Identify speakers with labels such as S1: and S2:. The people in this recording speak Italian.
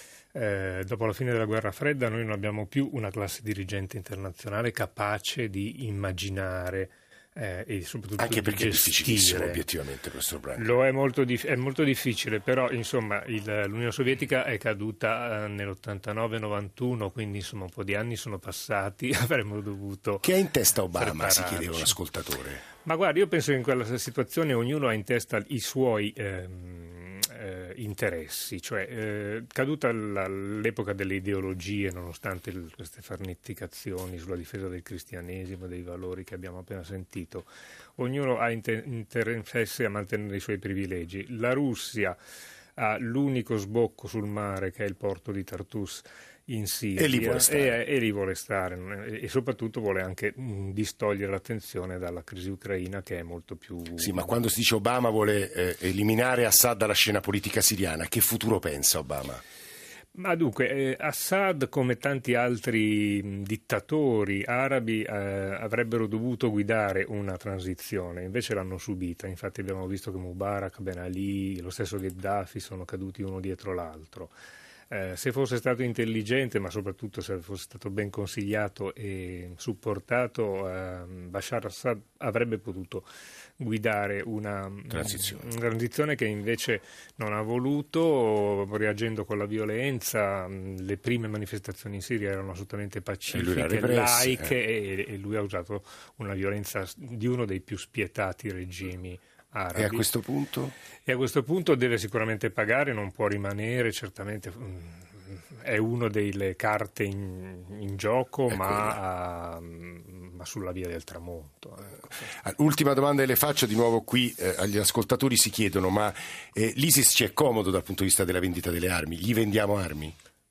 S1: eh, dopo la fine della guerra fredda noi non abbiamo più una classe dirigente internazionale capace di immaginare eh, e soprattutto
S2: anche perché
S1: è
S2: difficilissimo obiettivamente questo brand
S1: lo è molto, dif- è molto difficile però insomma il, l'Unione Sovietica è caduta eh, nell'89-91 quindi insomma un po' di anni sono passati avremmo dovuto
S2: che ha in testa Obama si chiedeva un ascoltatore
S1: ma guarda io penso che in quella situazione ognuno ha in testa i suoi ehm, eh, interessi, cioè eh, caduta l'epoca delle ideologie, nonostante il, queste farneticazioni sulla difesa del cristianesimo, dei valori che abbiamo appena sentito, ognuno ha inter- interesse a mantenere i suoi privilegi. La Russia ha l'unico sbocco sul mare che è il porto di Tartus in Siria
S2: e lì vuole stare,
S1: e, e, lì vuole stare. e, soprattutto vuole anche mh, distogliere l'attenzione dalla crisi ucraina che è molto più...
S2: Sì, ma quando si dice Obama vuole eh, eliminare Assad dalla scena politica siriana, che futuro pensa Obama?
S1: Ma dunque, eh, Assad, come tanti altri mh, dittatori arabi, eh, avrebbero dovuto guidare una transizione, invece l'hanno subita. Infatti abbiamo visto che Mubarak, Ben Ali, lo stesso Gheddafi sono caduti uno dietro l'altro. Eh, se fosse stato intelligente, ma soprattutto se fosse stato ben consigliato e supportato, eh, Bashar Assad avrebbe potuto guidare una
S2: transizione.
S1: una transizione. che invece non ha voluto, reagendo con la violenza. Le prime manifestazioni in Siria erano assolutamente pacifiche, laiche, eh. e, e lui ha usato una violenza di uno dei più spietati regimi arabi.
S2: E a questo punto?
S1: E a questo punto deve sicuramente pagare, non può rimanere, certamente mm, è una delle carte in, in gioco, ma, uh, ma, sulla via del tramonto.
S2: Eh. Ultima domanda le faccio di nuovo qui eh, agli ascoltatori si chiedono, ma eh, l'ISIS ci è comodo dal punto di vista della vendita delle armi? Gli vendiamo armi?